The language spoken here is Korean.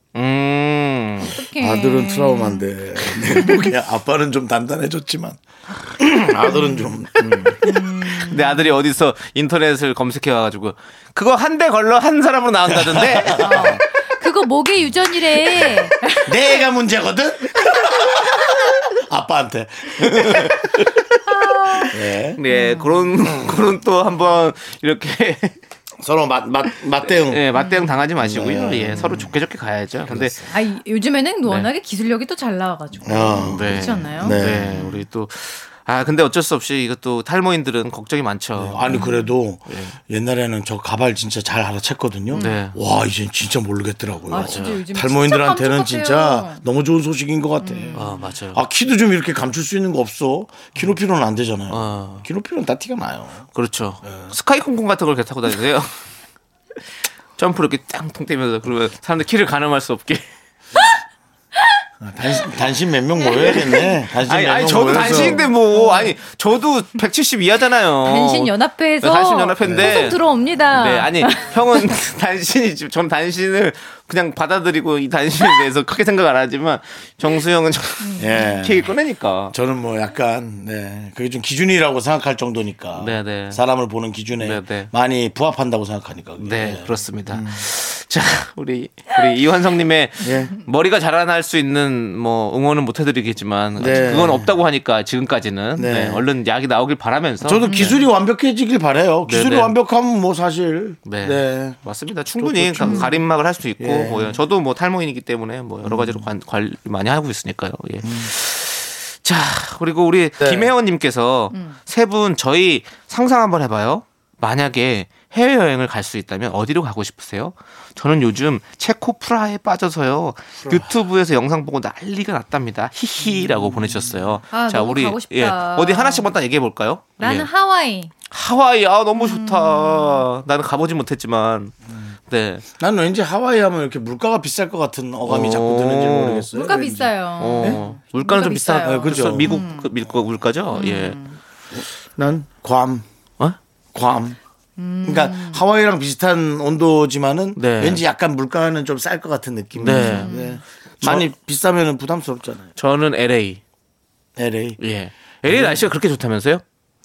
음, 어떡해. 아들은 트라우마인데 내 보기에 뭐 아빠는 좀 단단해졌지만 아들은 좀 음. 내 아들이 어디서 인터넷을 검색해와가지고 그거 한 대 걸러 한 사람으로 나온다던데 그거 목의 유전이래. 내가 문제거든. 아빠한테. 예. 네, 그런 그런 또 한번 이렇게 서로 맞, 맞, 맞대응. 네. 예, 맞대응 당하지 마시고요. 네. 예, 서로 좋게 좋게 가야죠. 근데 아, 이- 요즘에는 워낙에 기술력이 또 잘 나와가지고. 어. 네. 그렇지 않나요? 네. 네, 우리 또 아, 근데 어쩔 수 없이 이것도 탈모인들은 걱정이 많죠. 아니 그래도 네. 옛날에는 저 가발 진짜 잘 알아챘거든요. 네. 와 이젠 진짜 모르겠더라고요. 아, 진짜 요즘 탈모인들한테는 진짜 진짜 깜짝깜짝해요. 음. 너무 좋은 소식인 것 같아. 아, 맞아요. 아 키도 좀 이렇게 감출 수 있는 거 없어. 키로피로는 안 되잖아요. 어. 키로피로는 다 티가 나요. 그렇죠. 스카이 콩콩 같은 걸 이렇게 타고 다니세요. 점프 이렇게 땅통 떼면서 그러면 사람들 키를 가늠할 수 없게. 아, 단신, 단신 몇 명 모여야겠네. 단신 아니, 몇명 아니 저도 모여서. 단신인데 뭐 아니 저도 170 이하잖아요. 어, 단신 연합회에서 네, 단신 연합회인데. 소송 들어옵니다. 네, 아니 형은 단신이지. 저는 단신을 그냥 받아들이고 이 단신에 대해서 크게 생각 안 하지만 정수 형은 좀 예. 뭐 케이크 꺼내니까. 저는 뭐 약간 네 그게 좀 기준이라고 생각할 정도니까 네네. 사람을 보는 기준에 네네. 많이 부합한다고 생각하니까 그게. 네, 그렇습니다. 자, 우리 우리 이환성님의 음. 예. 머리가 자라날 수 있는 뭐 응원은 못 해드리겠지만 네. 그건 없다고 하니까 지금까지는 네. 네, 얼른 약이 나오길 바라면서 저도 기술이 완벽해지길 바래요. 기술이 네. 네네. 완벽하면 뭐 사실 네. 네. 맞습니다. 충분히 가- 가림막을 할 수 있고 뭐 저도 뭐 탈모인이기 때문에 뭐 여러 가지로 관, 관리 많이 하고 있으니까요. 예. 자 그리고 우리 김혜원님께서 음. 세 분 저희 상상 한번 해봐요. 만약에 해외 여행을 갈 수 있다면 어디로 가고 싶으세요? 저는 요즘 체코 프라하에 빠져서요 유튜브에서 영상 보고 난리가 났답니다. 히히라고 보내주셨어요. 아, 자 너무 우리 가고 싶다. 예, 어디 하나씩만 딱 얘기해 볼까요? 나는 예. 하와이. 하와이 아 너무 음. 좋다. 나는 가보지 못했지만 네. 난 왠지 하와이 하면 이렇게 물가가 비쌀 것 같은 어감이 어. 자꾸 드는지 네. 모르겠어요. 물가 왠지. 비싸요. 어, 물가는 네? 물가 음. 좀 비싸. 비싸요. 그렇죠. 그죠. 미국 그 밀가 물가죠. 예. 난 괌, 어? 괌. 그러니까 하와이랑 비슷한 온도지만은 네. 왠지 약간 물가는 좀 쌀 것 같은 느낌. 네. 많이 비싸면은 부담스럽잖아요. 저는 LA. LA. 예. LA 음. 날씨가 그렇게 좋다면서요?